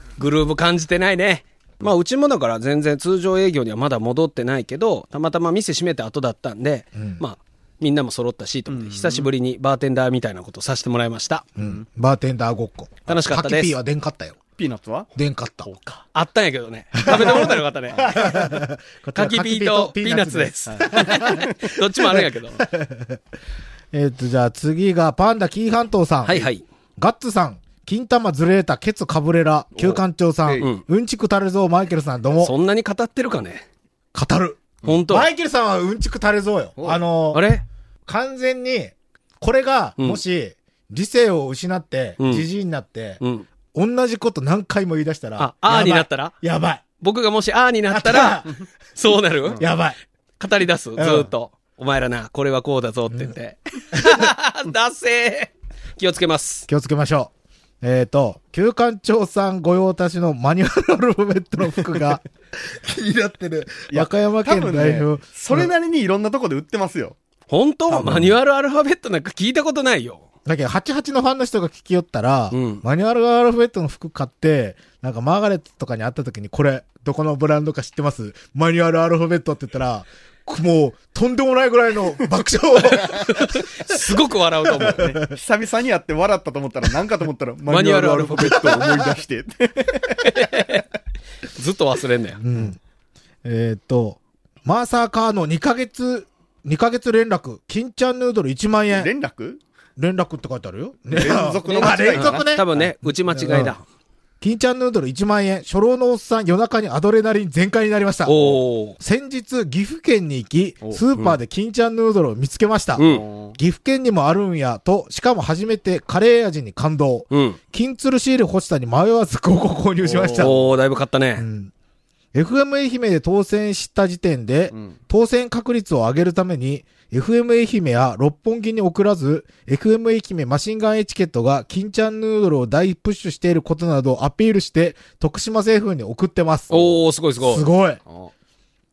グルーブ感じてないね。まあ、うちもだから全然通常営業にはまだ戻ってないけど、たまたま店閉めた後だったんで、まあ、みんなも揃ったし、と思って、久しぶりにバーテンダーみたいなことさせてもらいました。うん。バーテンダーごっこ。楽しかったですカキピーは出んかったよ。ピーナッツは出んかった。あったんやけどね。食べてもらったらよかった ね。カキピーとピーナッツで。す。 どっちもあるんやけど。えっと、じゃあ次がパンダキー半島さん。はいはい。ガッツさん。金玉ずれたケツカブレラ、旧館長さえいん、うんちくたれぞうマイケルさん、どうも。そんなに語ってるかね。語る。本当マイケルさんはうんちくたれぞうよ。おあのーあれ完全に、これが、うんもし、理性を失って、うんじじいになって、うん。同じこと何回も言い出したら、あ、あやーばいになったらやばい。僕がもし あーになったら、そうなるやばい。語り出す、ずーっと。お前らな、これは こうだぞって言って。だせー気をつけます。気をつけましょう。えっ、と、旧館長さん御用達のマニュアルアルファベットの服が気になってる。 和歌山多県分代ね表。、それなりにいろんなとこで売ってます よ。本当マニュアルアルファベットなんか聞いたことないよ。だけど、88のファンの人が聞きよったら、うんマニュアルアルファベットの服買って、なんかマーガレットとかに会った時に、これ、どこのブランドか知ってますマニュアルアルファベットって言ったら、もう、とんでもないぐらいの爆笑を。すごく笑うと思う。 久々にやって笑ったと思ったら、なんかと思ったら、 マニュアルアルファベットを思い出して。ずっと忘れんねん。うん。えーっと、マーサーカーの2ヶ月、2ヶ月連絡、金ちゃんヌードル1万円。連絡連絡って書いてあるよ。ね連続のあ、間違い連かな続ね多。分ね、打ち間違いだ。金ちゃんヌードル1万円。初老のおっさん夜中にアドレナリン全開になりました。おお。先日、岐阜県に行き、おスーパーで金ちゃんヌードルを見つけました。うん。岐阜県にもあるんや、と、しかも初めてカレー味に感動。うん。金鶴シール欲しさに迷わずここ購入しました。おお、だいぶ買ったうね。ん FM 愛媛で当選した時点で、うん当選確率を上げるために、FM 愛媛や六本木に送らず、FM 愛媛マシンガンエチケットが金ちゃんヌードルを大プッシュしていることなどをアピールして、徳島政府に送ってます。おお、すごいすごいす。ごい。あ